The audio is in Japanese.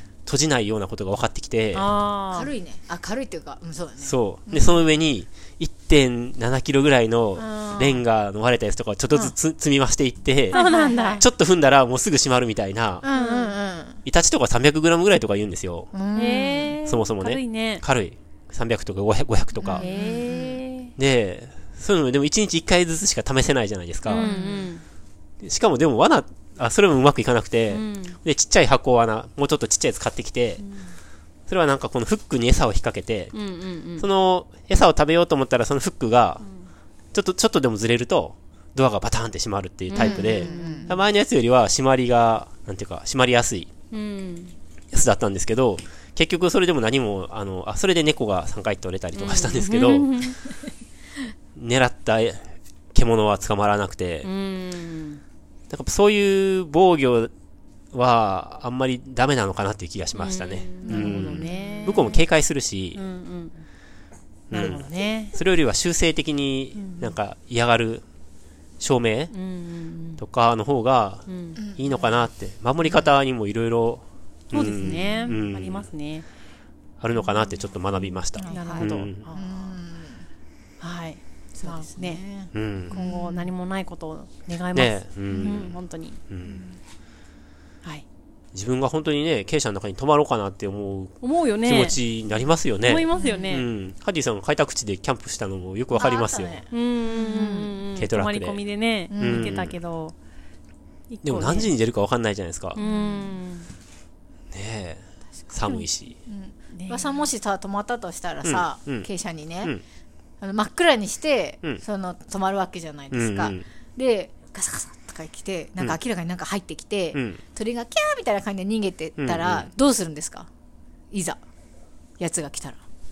閉じないようなことが分かってきてあ軽いねあ軽いっていうか、うん、そうだねそうでその上に1.7キロぐらいのあーレンガの割れたやつとかをちょっとずつ積み増していってあ。そうなんだ。ちょっと踏んだらもうすぐ閉まるみたいなうんうんイタチとか 300g ぐらいとか言うんですようんうんへえ。そもそもね軽いね。軽い300とか 500, 500とかへえ。でそういうのでも1日1回ずつしか試せないじゃないですかうん。うん。しかもでも罠あそれもうまくいかなくて、うんでちっちゃい箱罠もうちょっとちっちゃいやつ買ってきて、それはなんかこのフックに餌を引っ掛けて、うんうんその餌を食べようと思ったらそのフックがちょっとちょっとでもずれるとドアがバタンって閉まるっていうタイプで、前のやつよりは締まりがなんていうか締まりやすいうんうんやつだったんですけど結局それでも何もあのあそれで猫が3回取れたりとかしたんですけど、狙った獣は捕まらなくて、うんだからそういう防御はあんまりダメなのかなっていう気がしましたね。なるほどねうん向こうも警戒するし、うんうんなるほどねそれよりは修正的になんか嫌がる照明うんとかの方がうんうんいいのかなって、守り方にもいろいろそうですねうんありますねあるのかなってちょっと学びました。なるほどうんあーはいそうですねうん。今後何もないことを願いますねえ、ううんん本当にうんはい自分が本当にね、経営者の中に泊まろうかなって思う思うよね気持ちになりますよね。思いますようねん。ハディさんが開拓地でキャンプしたのもよくわかりますよ。ああったねうんうんうんうん軽トラックで泊まり込みでねうん見てたけどでも何時にに出るかわかんないじゃないですか。うねんえ。寒いし。ねまあさもしさ泊まったとしたらさ、うんうん傾斜にね、うんあの真っ暗にして、うんその泊まるわけじゃないですか、うんうんでガサガサとか来てなんか明らかになんか入ってきて、うん鳥がキャーみたいな感じで逃げてったうんらどうするんですかいざやつが来たら